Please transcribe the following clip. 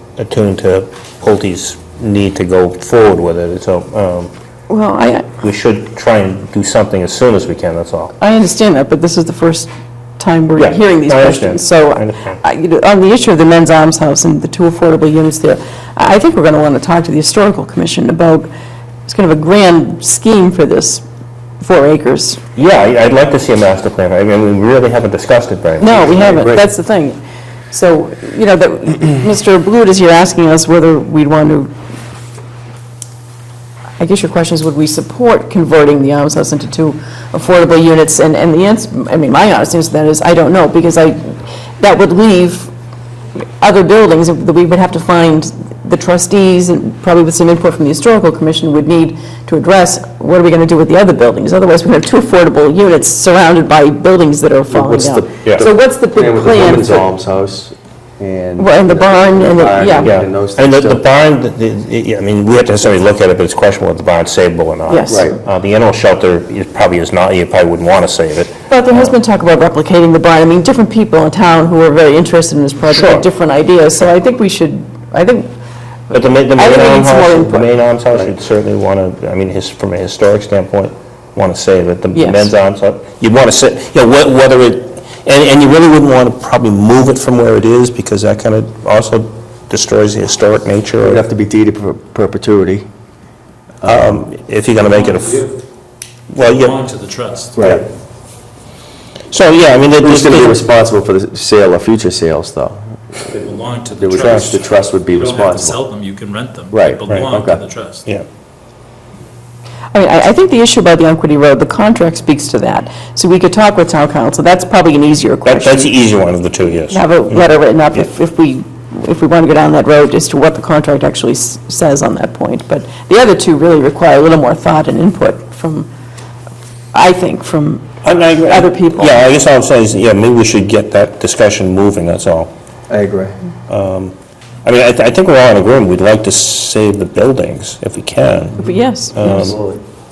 attuned to Pulte's need to go forward with it, so um, Well, I, we should try and do something as soon as we can, that's all. I understand that, but this is the first time Yeah, we're hearing these I understand. questions. So, I understand. I- you know, on the issue of the men's arms house and the two affordable units there, I I think we're going to want to talk to the Historical Commission about, it's kind of a grand scheme for this, four acres. Yeah, I- I'd like to see a master plan, I mean, we really haven't discussed it very much. No, we haven't, Right. that's the thing. So, you know, that, Mr. Blute is here asking us whether we'd want to, I guess your question is, would we support converting the Alms House into two affordable units? And, and the answer, I mean, my honest answer to that is, I don't know, because I, that would leave other buildings that we would have to find, the trustees, and probably with some input from the historical commission, would need to address, what are we going to do with the other buildings? Otherwise, we're going to have two affordable units surrounded by buildings that are falling What's the- down. yeah. So what's the big And with the plan? women's for- almshouse and. Well, and the barn and the- barn yeah. Yeah, And those and things. the the so- barn, the- the- yeah, I mean, we have to necessarily look at it, but it's questionable if the barn's savable or not. Yes. Right. Uh, The animal shelter is probably is not, you probably wouldn't want to save it. But there has been talk about replicating the barn. I mean, different people in town who are very interested in this project Sure. have different ideas, so I think we should, I think, But the main, the I main think we need some more almshouse, the input. main almshouse, you'd certainly want to, I mean, his, from a historic standpoint, want to save it. The the Yes. men's almshouse, you'd want to sit, you know, whe- whether it, and, and you really wouldn't want to probably move it from where it is because that kind of also destroys the historic nature It'd of- have to be deeded per- perpetuity. if you're going to make it a, f- well, yeah, belong to the trust. Right. so, yeah, I mean, it- Who's it's going to be responsible for the sale or future sales, though? They belong to They the would- trust. the trust would be You don't have to responsible. sell them, you can rent them. Right, They right, belong to okay. the trust. yeah. I mean, I I think the issue about the Unquity Road, the contract speaks to that. So we could talk with town council, that's probably an easier question. That- That's the easy one of the two, yes. have a letter written up if if we, if we want to go down that road as to what the contract actually s- says on that point. But the other two really require a little more thought and input from, I think, from And I- other people. Yeah, I guess all I'm saying is, yeah, maybe we should get that discussion moving, that's all. I agree. I mean, I, th- I think we're all in agreement, we'd like to save the buildings if we can. But yes, yes. Um,